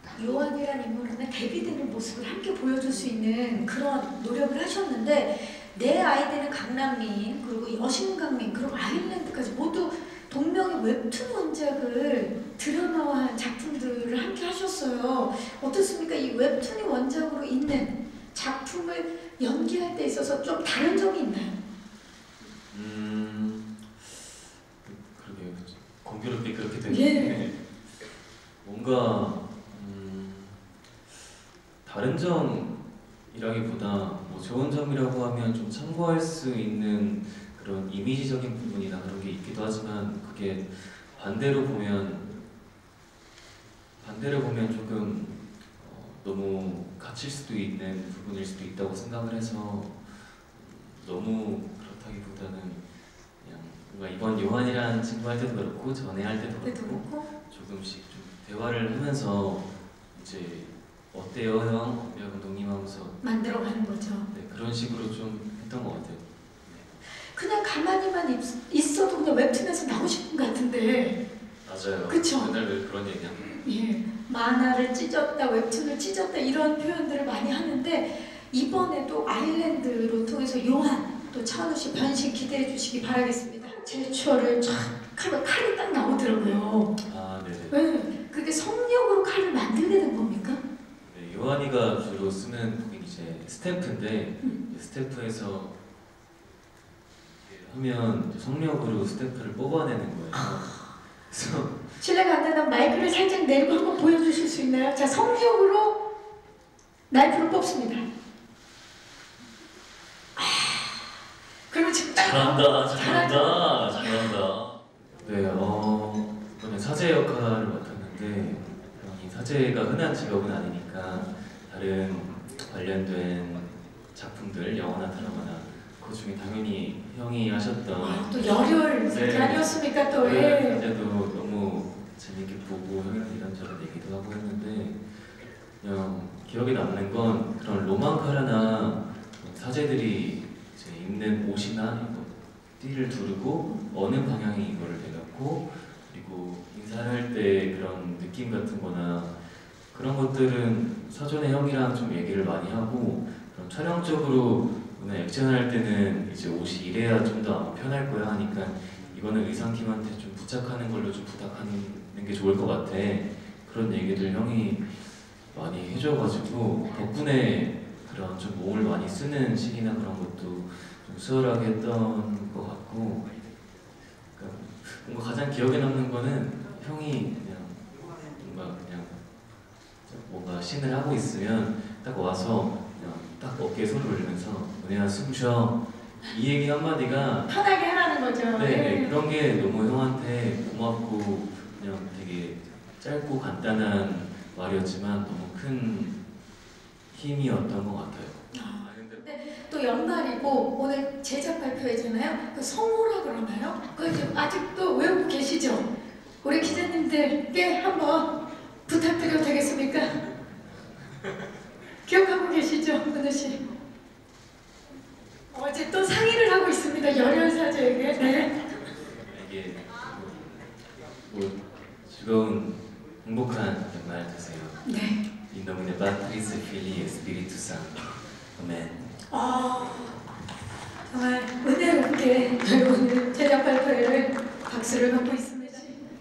요한이라는 인물은 대비되는 모습을 함께 보여줄 수 있는 그런 노력을 하셨는데 내 아이들은 강남민 그리고 여신강민 그리고 아일랜드까지 모두 동명의 웹툰 원작을 드라마화한 작품들을 함께 하셨어요. 어떻습니까? 이 웹툰이 원작으로 있는 작품을 연기할 때 있어서 좀 다른 점이 있나요? 음 그러게요 공교롭게 그렇게 되는 예. 뭔가 음, 다른 점이라기보다 뭐 좋은 점이라고 하면 좀 참고할 수 있는 그런 이미지적인 부분이나 그런 게 있기도 하지만 그게 반대로 보면 반대로 보면 조금 어, 너무 갇힐 수도 있는 부분일 수도 있다고 생각을 해서 음, 너무 그렇다기보다는 그냥 뭔가 이번 요한이라는 친구 할 때도 그렇고 전에 할 때도 그렇고? 조금씩 좀 대화를 하면서 이제 어때요 형? 어때요 감독님 하면서 만들어가는 거죠. 네, 그런 식으로 좀 했던 것 같아요. 그냥 가만히만 있- 있어도 그냥 웹툰에서 싶은 것 같은데 맞아요. 그쵸? 맨날 왜 그런 얘기야? 예, 만화를 찢었다, 웹툰을 찢었다 이런 표현들을 많이 하는데 이번에도 아일랜드로 통해서 요한 또 차은우 씨 변신 기대해 주시기 바라겠습니다. 제추어를 촥 하면 칼이 딱 나오더라고요. 아, 네네. 왜? 그게 성력으로 칼을 만들게 된 겁니까? 네, 요한이가 주로 쓰는 이제 스탬프인데 음. 이렇게 하면 성력으로 스탬프를 뽑아내는 거예요. 그래서 실례가 안 된다면 마이크를 살짝 내리고 한번 보여주실 수 있나요? 자, 성력으로 나이프를 뽑습니다. 아, 그러면 지금 딱 잘한다, 잘한다, 잘한다. 네, 어, 이번에 사제 역할을 맡았는데 이 사제가 흔한 직업은 아니니까 다른 관련된 작품들, 영화나 드라마나 그 중에 당연히 형이 하셨던 아, 또 열혈 네. 아니었습니까 또 네, 예. 그때도 너무 재밌게 보고 형이랑 이런저런 얘기도 하고 했는데 그냥 기억에 남는 건 그런 로망카라나 사제들이 이제 입는 옷이나 이거 띠를 두르고 어느 방향에 이거를 내놓고 그리고 인사를 할 때 그런 느낌 같은 거나 그런 것들은 사전에 형이랑 좀 얘기를 많이 하고 그런 촬영적으로 오늘 액션할 때는 이제 옷이 이래야 좀 더 편할 거야 하니까 이거는 의상팀한테 좀 부착하는 걸로 좀 부탁하는 게 좋을 것 같아. 그런 얘기들 형이 많이 해줘가지고 덕분에 그런 좀 몸을 많이 쓰는 시기나 그런 것도 좀 수월하게 했던 것 같고 그러니까 뭔가 가장 기억에 남는 거는 형이 그냥 뭔가 그냥 뭔가 신을 하고 있으면 딱 와서 그냥 딱 어깨에 손을 올리면서 은혜야 숨 쉬어 이 얘기 한마디가 편하게 하라는 거죠. 네, 네, 예. 그런 게 너무 형한테 고맙고 그냥 되게 짧고 간단한 말이었지만 너무 큰 힘이었던 것 같아요. 아, 아, 근데 또 연말이고 오늘 제작 발표회잖아요. 그 성모라 그러나요? 지금 아직도 외우고 계시죠? 우리 기자님들께 한번 부탁드려도 되겠습니까? 기억하고 계시죠, 은우 씨? 어제 또 상의를 하고 있습니다. 열혈사제에게. 네. 이게 뭐, 뭐 즐거운 행복한 연말 되세요. 네. Filii et Spiritus Sancti. 아멘. 아, 정말 은혜롭게 저희 오늘 제작 발표회를 박수를 받고 있습니다.